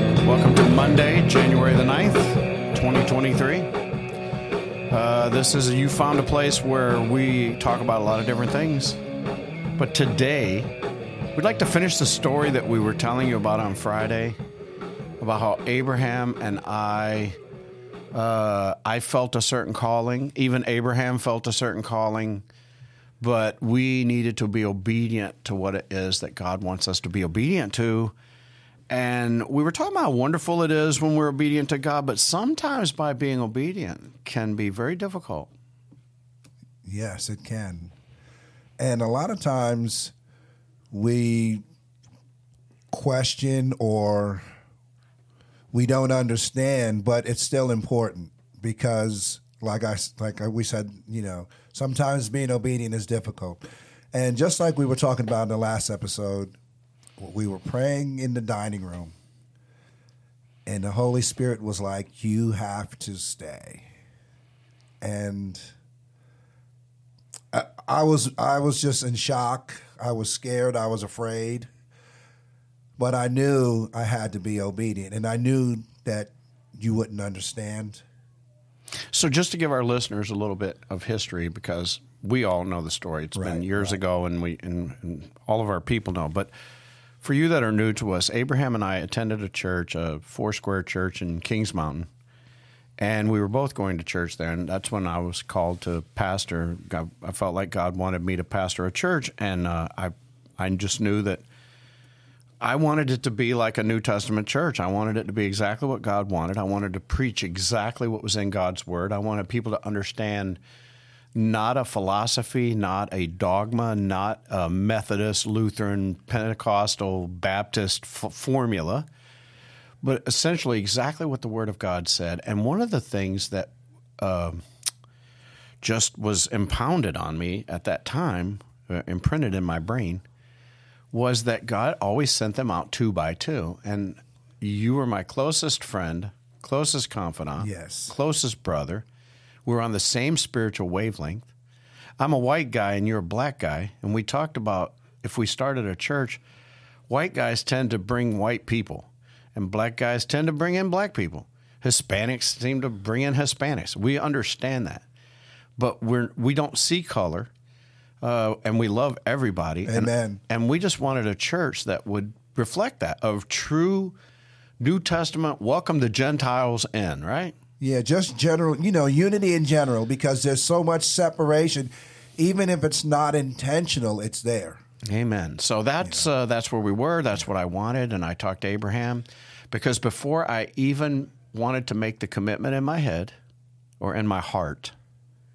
Welcome to Monday, January the 9th, 2023. Uh, this is You Found a Place where we talk about a lot of different things. But today, we'd like to finish the story that we were telling you about on Friday about how Abraham and I. Uh, I felt a certain calling. Even Abraham felt a certain calling but we needed to be obedient to what it is that God wants us to be obedient to. And we were talking about how wonderful it is when we're obedient to God, but sometimes by being obedient can be very difficult. Yes, it can. And a lot of times we question or we don't understand, but it's still important because like I like we said, you know, sometimes being obedient is difficult. And just like we were talking about in the last episode, we were praying in the dining room, and the Holy Spirit was like, "You have to stay." And I, I was I was just in shock. I was scared. I was afraid. But I knew I had to be obedient, and I knew that you wouldn't understand so, just to give our listeners a little bit of history, because we all know the story. It's right, been years right. ago, and we and, and, all of our people know. But for you that are new to us, Abraham and I attended a church, a Foursquare Church in Kings Mountain, and we were both going to church there. And that's when I was called to pastor. I felt like God wanted me to pastor a church, and uh, I I just knew that I wanted it to be like a New Testament church. I wanted it to be exactly what God wanted. I wanted to preach exactly what was in God's word. I wanted people to understand not a philosophy, not a dogma, not a Methodist, Lutheran, Pentecostal, Baptist f- formula, but essentially exactly what the Word of God said. And one of the things that uh, just was impounded on me at that time, uh, imprinted in my brain, was that God always sent them out two by two. And you were my closest friend, closest confidant, yes. closest brother. We're on the same spiritual wavelength. I'm a white guy and you're a black guy. And we talked about if we started a church, white guys tend to bring white people, and black guys tend to bring in black people. Hispanics seem to bring in Hispanics. We understand that. But we're, we don't see color uh, and we love everybody. Amen. And, and we just wanted a church that would reflect that of true New Testament, welcome the Gentiles in, right? Yeah, just general, you know, unity in general, because there's so much separation. Even if it's not intentional, it's there. Amen. So that's yeah. uh, that's where we were. That's what I wanted, and I talked to Abraham because before I even wanted to make the commitment in my head or in my heart,